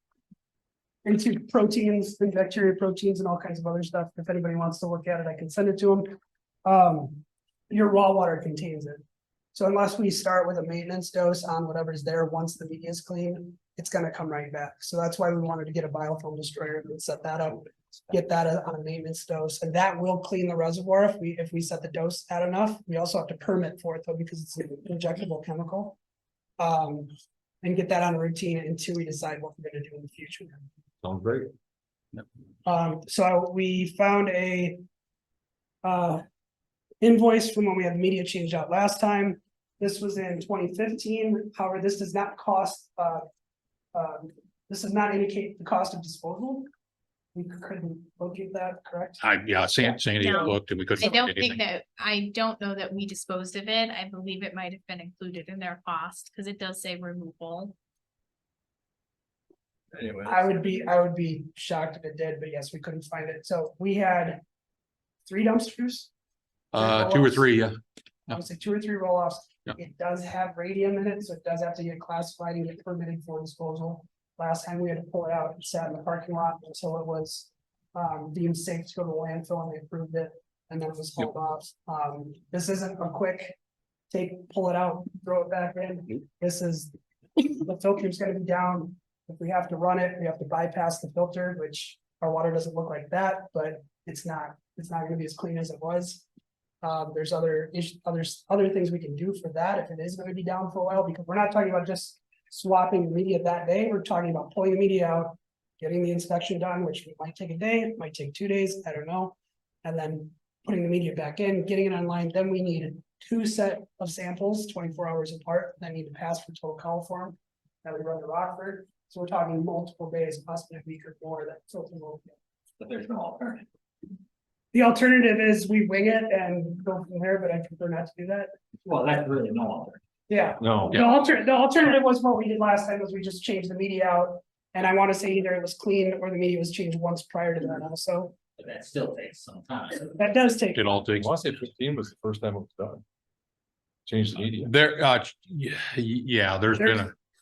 into proteins and bacteria proteins and all kinds of other stuff. If anybody wants to look at it, I can send it to them. Um, your raw water contains it. So unless we start with a maintenance dose on whatever's there, once the media is clean, it's gonna come right back. So that's why we wanted to get a biofilm destroyer and set that up. Get that uh, on a maintenance dose, and that will clean the reservoir if we, if we set the dose at enough. We also have to permit for it though, because it's an injectable chemical. Um, and get that on a routine until we decide what we're gonna do in the future. Sounds great. Um, so we found a. Uh. Invoice from when we had media change out last time. This was in twenty fifteen. However, this does not cost, uh. Um, this does not indicate the cost of disposal. We couldn't locate that, correct? I, yeah, San- Sandy No. looked and we couldn't. I find don't think anything. that, I don't know that we disposed of it. I believe it might have been included in their cost, because it does say removal. Anyway, I would be, I would be shocked if it did, but yes, we couldn't find it. So we had. Three dumpsters. Uh, two or three, yeah. I would say two or three roll offs. Yeah. It does have radium in it, so it does have to get classified and get permitted for disposal. Last time we had to pull it out, it sat in the parking lot until it was um deemed safe to go to landfill and they approved it. And then it was hauled off. Um, this isn't a quick take, pull it out, throw it back Mm-hmm. in. This is, the filter's gonna be down. If we have to run it, we have to bypass the filter, which our water doesn't look like that, but it's not, it's not gonna be as clean as it was. Um, there's other issues, others, other things we can do for that if it is gonna be down for a while, because we're not talking about just swapping the media that day, we're talking about pulling the media out, getting the inspection done, which might take a day, might take two days, I don't know. And then putting the media back in, getting it online, then we need two set of samples, twenty-four hours apart, that need to pass for total coliform that we run to Rockford, so we're talking multiple days, possibly a week or more, that filter will but there's no alternative. the alternative is we wing it and go from there, but I prefer not to do that. Well, that's really no alternative. Yeah, No. the alter, the alternative was what we did last time was we just changed the media out. And I want to say either it was clean or the media was changed once prior to that also. But that still takes some time. That does take, It all takes, say fifteen was the first time it was done. Changed the media. there, uh, yeah, yeah, there's been a,